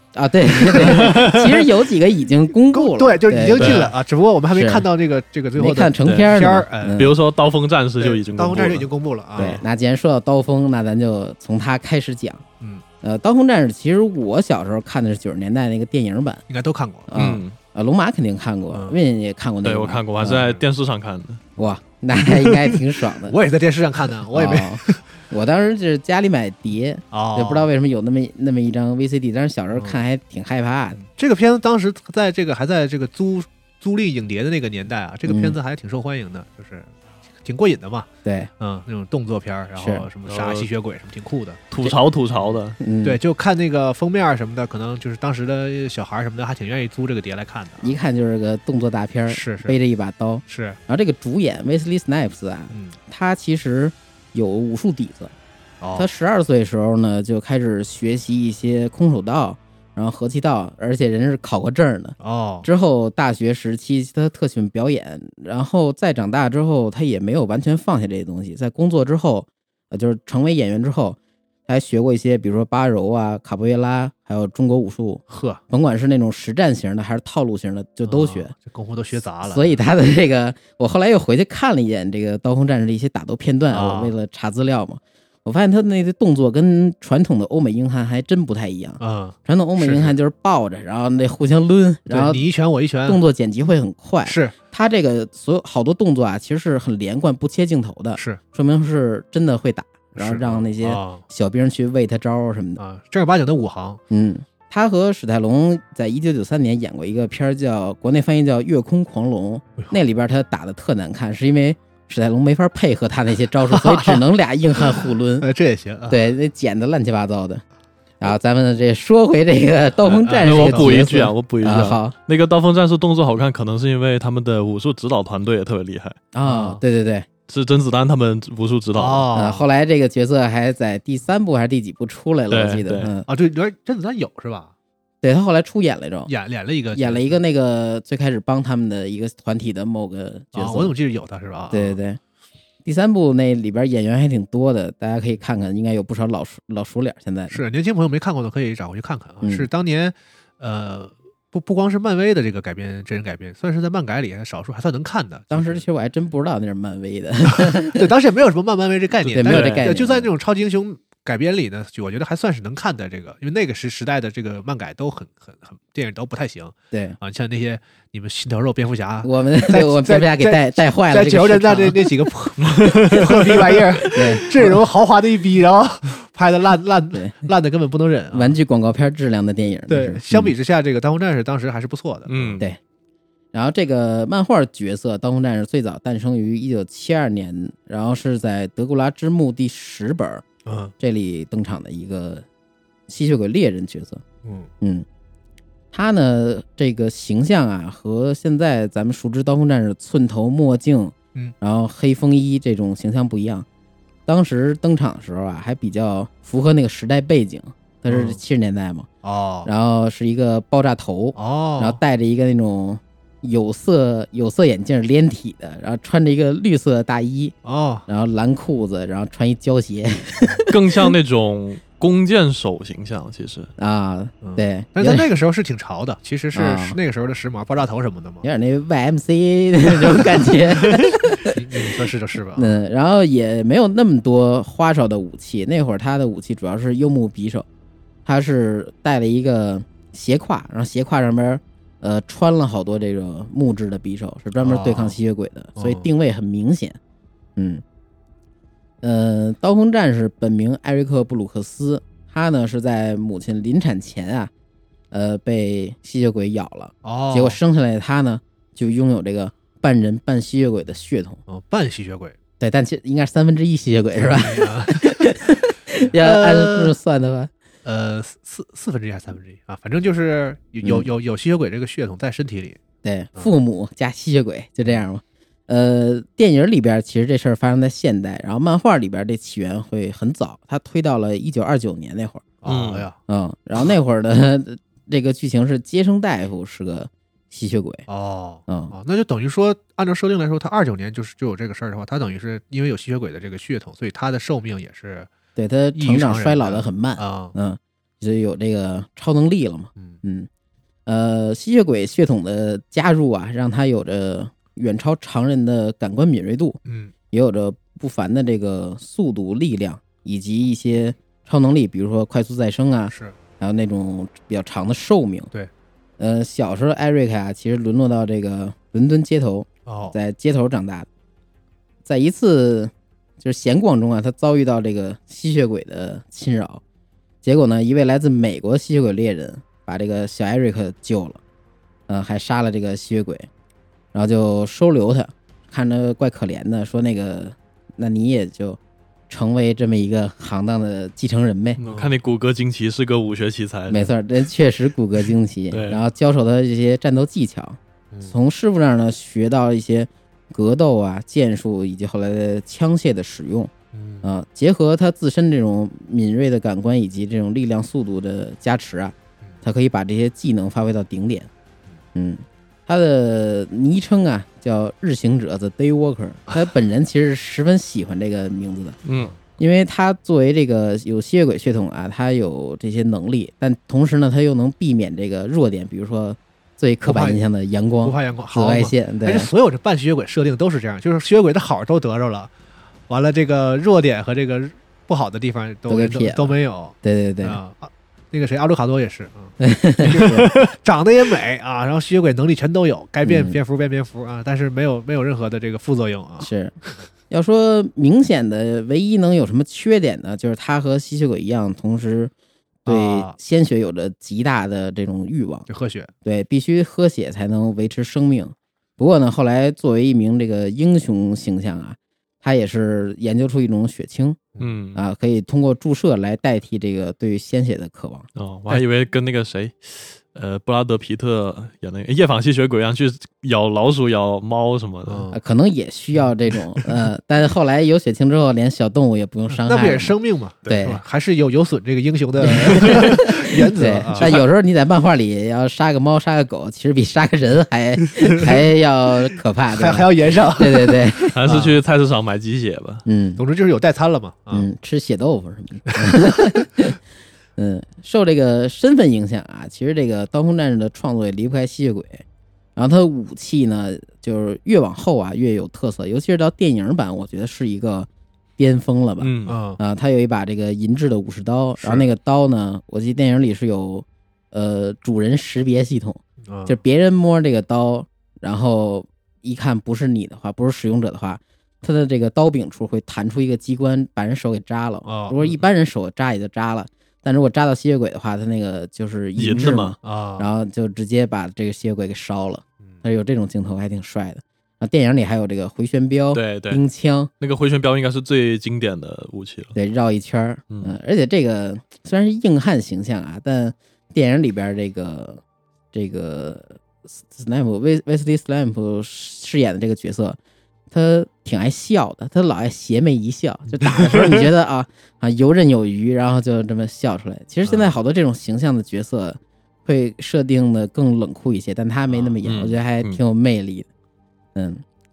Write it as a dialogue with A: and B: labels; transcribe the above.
A: 啊，对，对其实有几个已经公布了，
B: 对，就是已经
A: 对
B: 进了啊，只不过我们还没
A: 是
B: 看到这个这个最后
A: 没
B: 的
A: 看成片儿呢
B: 片儿哎
A: 嗯
C: 比如说刀锋战士
B: 对
C: 就已经
B: 当
C: 公
B: 红
C: 布
B: 战士已经
C: 了，
B: 公布了啊，
A: 对，那既然说到刀锋，那咱就从他开始讲。
B: 嗯，
A: 呃，刀锋战士其实我小时候看的是九十年代那个电影版
B: 应该都看过了。
A: 啊，
C: 嗯，
A: 呃，龙马肯定看过
B: 嗯
A: ，Win 也看过那
C: 对
A: 个吧，
C: 我看过，我还是
A: 啊
C: 在电视上看的。
A: 哇，那应该挺爽的。
B: 我也在电视上看的，我也没
A: 哦我当时就是家里买碟，
B: 哦嗯
A: 也不知道为什么有那么那么一张 VCD，但是小时候看还挺害怕的。
B: 这个片子当时在这个还在这个租租赁影碟的那个年代啊，这个片子
A: 嗯
B: 还挺受欢迎的，就是挺过瘾的嘛，
A: 对，
B: 嗯，那种动作片儿，然后
A: 是
B: 什么杀吸血鬼什么，挺酷的。
C: 吐槽吐槽的，
A: 嗯，
B: 对，，就看那个封面儿什么的，可能就是当时的小孩儿什么的，还挺愿意租这个碟来看的啊。
A: 一看就是个动作大片儿，
B: 是
A: 背
B: 是
A: 着一把刀。
B: 是，
A: 然后这个主演 Wesley Snipes 啊，
B: 嗯，
A: 他其实有武术底子。他
B: 哦，
A: 十二岁的时候呢，就开始学习一些空手道，然后合气道，而且人是考过证儿的。
B: 哦，
A: 之后大学时期，他特喜欢表演，然后再长大之后，他也没有完全放下这些东西。在工作之后，呃，就是成为演员之后，他还学过一些，比如说巴柔啊、卡波维拉，还有中国武术，
B: 呵，
A: 甭管是那种实战型的还是套路型的，就都学。
B: 啊，这功夫都学砸了。
A: 所以他的这个，我后来又回去看了一眼这个《刀锋战士》的一些打斗片段
B: 啊
A: 我为了查资料嘛，我发现他那个动作跟传统的欧美硬汉还真不太一样。
B: 嗯，
A: 传统欧美
B: 是
A: 硬汉就是抱着，然后那互相抡，
B: 对
A: 然后
B: 你一拳我一
C: 嗯
B: 拳，
A: 动作剪辑会很快。
B: 是
A: 他这个所有好多动作啊，其实是很连贯、不切镜头的，
B: 是，
A: 说明是真的会打，然后
B: 是
A: 让那些
B: 啊
C: 哦
A: 小兵去喂他招儿什么的。
B: 啊，正儿八经的武行
A: 嗯，他和史泰龙在一九九三年演过一个片儿，叫国内翻译叫《月空狂龙》
B: 哎呦，
A: 那里边他打的特难看，是因为史泰龙没法配合他那些 招数，所以只能俩硬汉互抡，
C: 哎
B: 呃，这也行啊。
A: 嗯对，那剪的乱七八糟的。然后咱们这说回这个刀锋战
C: 哎
A: 士这
C: 我
A: 个角色，
C: 补一句啊，我补一句
A: 啊，
C: 啊，
A: 好
C: 那个刀锋战士动作好看，可能是因为他们的武术指导团队也特别厉害，
A: 啊，对对对，
C: 是甄子丹他们武术指导的。
A: 啊，
B: 哦
A: 后来这个角色还在第三部还是第几部出来了，
C: 对
A: 我记得
C: 对，
A: 嗯，
B: 啊，对，原来甄子丹有是吧？
A: 对他后来出演来着，
B: 演演了一个，啊
A: 演了一个那个最开始帮他们的一个团体的某个角
B: 啊，
A: 色，
B: 我怎么记得有他是吧？啊
A: 对对对，第三部那里边演员还挺多的，大家可以看看，应该有不少老熟老熟脸。现在
B: 是年轻朋友没看过的可以找回去看看啊。
A: 嗯
B: 是当年，呃，不不光是漫威的这个改编真人改编，算是在漫改里少数还算能看的。
A: 当
B: 就
A: 时
B: 是
A: 其实我还真不知道那是 漫威的，
B: 对当时也没有什么漫漫威这概念，
A: 对，没有
B: 但
A: 这
B: 是
A: 概念。
B: 就在那种超级英雄改编里呢，就我觉得还算是能看的这个，因为那个时时代的这个漫改都很很很电影都不太行
A: 对，
B: 啊，像那些你们心头肉、蝙蝠侠。
A: 我们
B: 啊在
A: 对我们
B: 在
A: 被大家给
B: 在
A: 带带坏了
B: 在
A: 这个市
B: 九
A: 场。
B: 十年代那那几个 破破逼玩意儿，
A: 对
B: 阵容豪华的一逼，然后拍的烂烂
A: 对
B: 烂的根本不能忍、啊。
A: 玩具广告片质量的电影，那
B: 对，
A: 是嗯
B: 相比之下，这个《刀锋战士》当时还是不错的。
C: 嗯，
A: 对然后这个漫画角色《刀锋战士》最早诞生于一九七二年，然后是在《德古拉之墓》第十本儿
B: 嗯
A: 这里登场的一个吸血鬼猎人角色。
B: 嗯
A: 嗯，他呢这个形象啊，和现在咱们熟知刀锋战士寸头墨镜，
B: 嗯，
A: 然后黑风衣这种形象不一样。当时登场的时候啊，还比较符合那个时代背景，他是
B: 嗯
A: 七十年代嘛，
B: 哦
A: 然后是一个爆炸头，
B: 哦，
A: 然后戴着一个那种有色有色眼镜连体的，然后穿着一个绿色的大衣，
B: 哦
A: 然后蓝裤子，然后穿一胶鞋
C: 更像那种弓箭手形象，其实
A: 啊，对，
B: 嗯但是在那个时候是挺潮的，其实是
A: 啊
B: 是那个时候的时髦，爆炸头什么的嘛。
A: 有点那 YMC 那种感觉。
B: 你你说是就是吧？
A: 嗯，然后也没有那么多花哨的武器。那会儿他的武器主要是柚木匕首，他是带了一个斜挎，然后斜挎上边儿呃穿了好多这种木质的匕首，是专门对抗
B: 哦
A: 吸血鬼的，所以
B: 哦
A: 定位很明显。嗯，呃，刀锋战士本名艾瑞克·布鲁克斯，他呢是在母亲临产前啊，呃被吸血鬼咬了，
B: 哦，
A: 结果生下来的他呢就拥有这个半人半吸血鬼的血统。
B: 哦半吸血鬼
A: 对，但其实应该是三分之一吸血鬼是吧？
B: 哎呀
A: 要
B: 呃
A: 按这么算的话，
B: 呃四四四分之一还是三分之一啊？反正就是有有
A: 嗯
B: 有有吸血鬼这个血统在身体里。
A: 对，父母加吸血鬼就这样嘛。呃，电影里边其实这事儿发生在现代，然后漫画里边这起源会很早，它推到了一九二九年那会儿，
B: 哦
C: 嗯
B: 哎呀
A: 嗯，然后那会 儿的这个剧情是接生大夫是个吸血鬼，
B: 哦。
A: 嗯，
B: 哦，那就等于说，按照设定来说，他二九年就是就有这个事儿的话，他等于是因为有吸血鬼的这个血统，所以他的寿命也是
A: 对他成长衰老的很慢，
B: 啊，
A: 嗯，就有这个超能力了嘛，
B: 嗯
A: 嗯，呃，吸血鬼血统的加入啊，让他有着远超常人的感官敏锐度，
B: 嗯
A: 也有着不凡的这个速度、力量以及一些超能力，比如说快速再生啊，
B: 是
A: 还有那种比较长的寿命。
B: 对，
A: 呃，小时候艾瑞克啊，其实沦落到这个伦敦街头，
B: 哦
A: 在街头长大的，在一次就是闲逛中啊，他遭遇到这个吸血鬼的侵扰，结果呢，一位来自美国的吸血鬼猎人把这个小艾瑞克救了，呃，还杀了这个吸血鬼，然后就收留他，看着怪可怜的，说那个，那你也就成为这么一个行当的继承人呗。
C: 看你骨骼惊奇是个武学奇才，
A: 哦没错，这确实骨骼惊奇。
C: 呃对
A: 然后教授他这些战斗技巧，
B: 嗯
A: 从师傅那儿呢学到一些格斗啊、剑术以及后来的枪械的使用
B: 嗯
A: 啊、结合他自身这种敏锐的感官以及这种力量、速度的加持啊，他可以把这些技能发挥到顶点。嗯，他的昵称啊叫“日行者 ”The Day Walker，他本人其实十分喜欢这个名字的。
C: 嗯，
A: 因为他作为这个有吸血鬼血统啊，他有这些能力，但同时呢，他又能避免这个弱点，比如说最刻板印象的阳
B: 不
A: 光、
B: 怕阳光，
A: 紫
B: 好嘛
A: 外。线，
B: 而
A: 对
B: 且，所有这半吸血鬼设定都是这样，就是吸血鬼的好都得着了，完了这个弱点和这个不好的地方都
A: 都给
B: 都
A: 撇了
B: 都没有。
A: 对对对，
B: 啊，啊那个谁，阿鲁卡多也是，嗯长得也美啊，然后吸血鬼能力全都有，该变
A: 嗯
B: 蝙蝠变蝙蝠啊，但是没有没有任何的这个副作用啊。
A: 是。要说明显的，唯一能有什么缺点呢？就是他和吸血鬼一样，同时对
B: 啊
A: 鲜血有着极大的这种欲望，
B: 就喝血，
A: 对，必须喝血才能维持生命。不过呢，后来作为一名这个英雄形象啊，他也是研究出一种血清
C: 嗯
A: 啊，可以通过注射来代替这个对于鲜血的渴望。
C: 哦，我还以为跟那个谁，呃，布拉德皮特演那个夜访吸血鬼一样，去咬老鼠、咬猫什么的。
B: 嗯
A: 啊，可能也需要这种，呃，但是后来有血清之后，连小动物也不用伤
B: 那
A: 害了嘛，
B: 不也是生命嘛？
A: 对
B: 是吧还是有有损这个英雄 的原则
A: 对
B: 啊，。
A: 但有时候你在漫画里要杀个猫、杀个狗，其实比杀个人 还还要可怕，对
B: 还还
A: 吧？
B: 要延上，
A: 对对对，
C: 还是
A: 啊
C: 去菜市场买鸡血吧。
A: 嗯
B: 总之就是有代餐了嘛。啊，
A: 嗯，吃血豆腐什么的。 嗯，受这个身份影响啊，其实这个《刀锋战士》的创作也离不开吸血鬼。然后他的武器呢，就是越往后啊越有特色，尤其是到电影版，我觉得是一个巅峰了吧。
C: 嗯
B: 嗯
A: 啊，他有一把这个银质的武士刀，
B: 是
A: 然后那个刀呢，我记得电影里是有呃主人识别系统，
B: 嗯，
A: 就别人摸这个刀，然后一看不是你的话，不是使用者的话，他的这个刀柄处会弹出一个机关，把人手给扎了。
B: 哦
A: 如果一般人手扎也就扎了，但如果扎到吸血鬼的话，他那个就是
C: 银
A: 质
C: 的
A: 嘛
C: 嘛，
B: 啊，
A: 然后就直接把这个吸血鬼给烧了。
B: 嗯
A: 他有这种镜头还挺帅的。然后电影里还有这个回旋镖、
C: 对对，
A: 冰枪，
C: 那个回旋镖应该是最经典的武器了。
A: 对，绕一圈儿。
C: 嗯
A: 嗯，而且这个虽然是硬汉形象啊，但电影里边儿这个这个斯奈普威威斯利斯奈普饰演的这个角色，他挺爱笑的，他老爱邪魅一笑，就打的时候你觉得啊啊游刃有余，然后就这么笑出来。其实现
C: 啊
A: 在好多这种形象的角色会设定的更冷酷一些，但他没那么演，
C: 嗯
A: 我觉得还
C: 嗯
A: 挺有魅力的。嗯，